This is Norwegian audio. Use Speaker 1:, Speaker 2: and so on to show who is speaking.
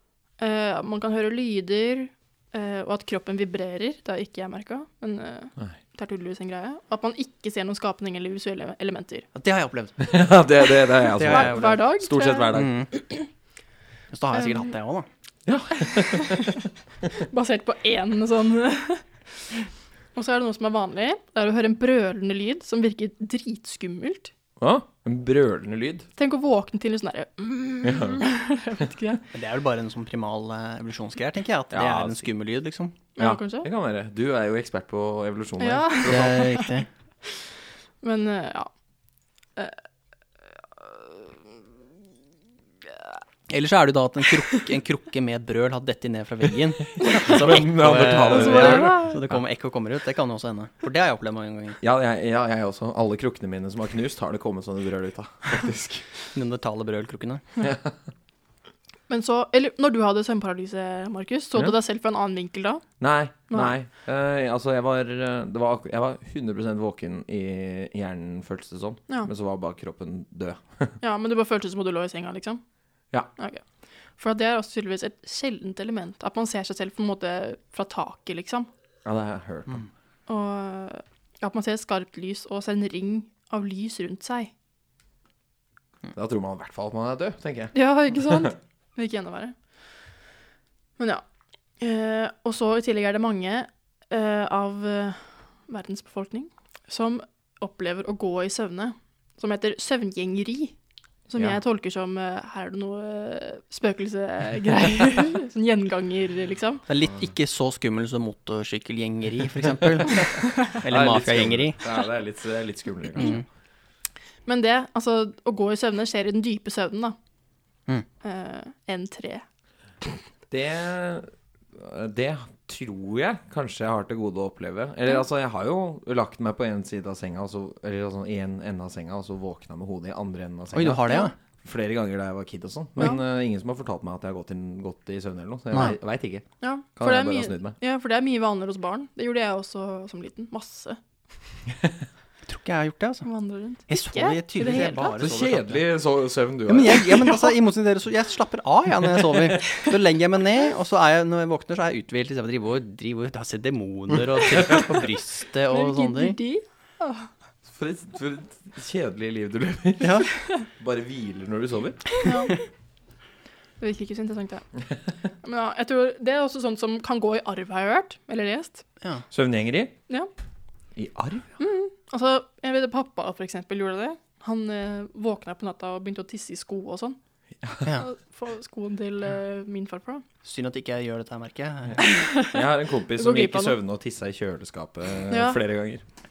Speaker 1: Eh, man kan høre lyder, eh, og at kroppen vibrerer. Det har ikke jeg merka, men eh,
Speaker 2: Nei.
Speaker 1: det er tydeligvis en greie. At man ikke ser noen skapning eller visuelle elementer.
Speaker 3: Ja, det har jeg opplevd.
Speaker 2: Ja, det, det, det er jeg
Speaker 3: Det
Speaker 2: altså.
Speaker 3: er-
Speaker 1: Hver, hver dag. tror
Speaker 2: Stort sett
Speaker 1: jeg.
Speaker 2: hver dag.
Speaker 3: Mm. Så da har jeg sikkert hatt det òg, da.
Speaker 1: Basert på én sånn Og så er det noe som er vanlig. Det er å høre en brølende lyd som virker dritskummelt.
Speaker 2: Å, en brølende lyd.
Speaker 1: Tenk å våkne til en sånn derre mm, Jeg vet ikke.
Speaker 3: Men det er vel bare en sånn primal eh, evolusjonsgreier, tenker jeg. At det
Speaker 2: Ja,
Speaker 3: er en
Speaker 2: sikkert.
Speaker 3: skummel lyd, liksom.
Speaker 1: Ja, kanskje.
Speaker 2: Det kan være. Du er jo ekspert på evolusjon. her.
Speaker 1: Ja,
Speaker 3: Det er riktig.
Speaker 1: men eh, ja.
Speaker 3: Ellers så er det jo da at en krukke, en krukke med et brøl har dettet ned fra veggen. Så
Speaker 2: neandertaler.
Speaker 3: så
Speaker 1: Ja.
Speaker 3: så det kommer ekko kommer ut. Det kan jo også hende. For det har jeg opplevd mange ganger.
Speaker 2: Ja, jeg, ja, jeg også. Alle krukkene mine som har knust, har det kommet sånne brøl ut av, faktisk.
Speaker 3: Neandertale brølkrukkene.
Speaker 1: Men så, eller når du hadde søvnparalyse, Markus, så du
Speaker 2: Ja.
Speaker 1: deg selv fra en annen vinkel da?
Speaker 2: Nei, nei.
Speaker 1: Nei.
Speaker 2: Eh, altså, jeg var, eh, det var, akkur- jeg var 100 våken i hjernen, føltes det som.
Speaker 1: Ja.
Speaker 2: Men så var bare kroppen død.
Speaker 1: Ja, men det bare føltes som om du lå i senga, liksom?
Speaker 2: Ja.
Speaker 1: Ok. For at det er også tydeligvis et sjeldent element, at man ser seg selv på en måte fra taket, liksom.
Speaker 2: Ja, det har jeg hørt.
Speaker 3: Mm.
Speaker 2: om.
Speaker 1: Og at man ser skarpt lys og ser en ring av lys rundt seg.
Speaker 2: Da tror man i hvert fall at man er død, tenker jeg.
Speaker 1: Ja, ikke sant? Det vil ikke enda verre. Men ja. Eh, og så i tillegg er det mange eh, av eh, verdens befolkning som opplever å gå i søvne, som heter søvngjengeri. Som
Speaker 2: Ja.
Speaker 1: jeg tolker som eh, her er det noe eh, spøkelsegreier. sånn gjenganger, liksom.
Speaker 3: Det er litt ikke så skummel som motorsykkelgjengeri, f.eks.
Speaker 2: Det er
Speaker 3: Eller
Speaker 2: litt
Speaker 3: mafiagjengeri.
Speaker 2: skummelt. Ja, det er litt, det er litt skumlere, kanskje.
Speaker 3: Mm.
Speaker 1: Men det, altså å gå i søvne, skjer i den dype søvnen, da.
Speaker 3: Mm.
Speaker 1: Eh, enn tre.
Speaker 2: Det, det tror jeg kanskje jeg har til gode å oppleve. Eller altså, jeg har jo lagt meg på en side av senga, og så- eller altså en ende av senga, og så våkna med hodet i andre enden av senga.
Speaker 3: Oi, du har det, ja?
Speaker 2: Flere ganger da jeg var kid og sånn. Men eh, ingen som har fortalt meg at jeg har gått, inn, gått i søvn eller noe, så
Speaker 3: Nei.
Speaker 2: jeg veit ikke.
Speaker 1: Ja,
Speaker 2: Kan
Speaker 1: for det
Speaker 2: jeg
Speaker 1: er
Speaker 2: bare ha
Speaker 1: mye-
Speaker 2: snudd meg.
Speaker 1: ja, for det er mye vanligere hos barn. Det gjorde jeg også som liten. Masse.
Speaker 3: Jeg tror ikke jeg har gjort det, altså.
Speaker 1: Vandre rundt.
Speaker 3: Jeg så
Speaker 1: Ikke?
Speaker 3: det
Speaker 1: I det
Speaker 3: tydelig.
Speaker 1: hele
Speaker 3: Jeg bare
Speaker 2: Så
Speaker 3: så det klart.
Speaker 2: kjedelig so- søvn du
Speaker 3: Ja, men jeg, ja, men altså, I motsetning til dere, så jeg slapper av ja, når jeg sover. Så legger jeg meg ned, og så er jeg, når jeg våkner, så er jeg uthvilt. Liksom, driver og driver og har sett demoner og trykker på brystet og sånne ting.
Speaker 2: For et, for et kjedelig liv du lever.
Speaker 3: Ja.
Speaker 2: Bare hviler når du sover.
Speaker 1: Ja. Det virker ikke så interessant, det. Men ja, jeg tror det er også sånt som kan gå i arv, har jeg hørt. Eller lest.
Speaker 3: Ja.
Speaker 2: Søvngjengeri?
Speaker 1: Ja.
Speaker 2: I arv?
Speaker 1: Altså, jeg vet at pappa for eksempel gjorde det. Han eh, våkna på natta og begynte å tisse i sko og sånn.
Speaker 3: Ja.
Speaker 1: Og Få skoen til eh, min farfar, da.
Speaker 3: Synd at ikke jeg gjør dette her, merker jeg.
Speaker 2: Jeg har en kompis
Speaker 1: Du
Speaker 2: som
Speaker 1: går
Speaker 2: gikk
Speaker 1: glipp
Speaker 2: i
Speaker 1: av noe.
Speaker 2: søvne og tissa i kjøleskapet eh,
Speaker 1: Ja.
Speaker 2: flere ganger.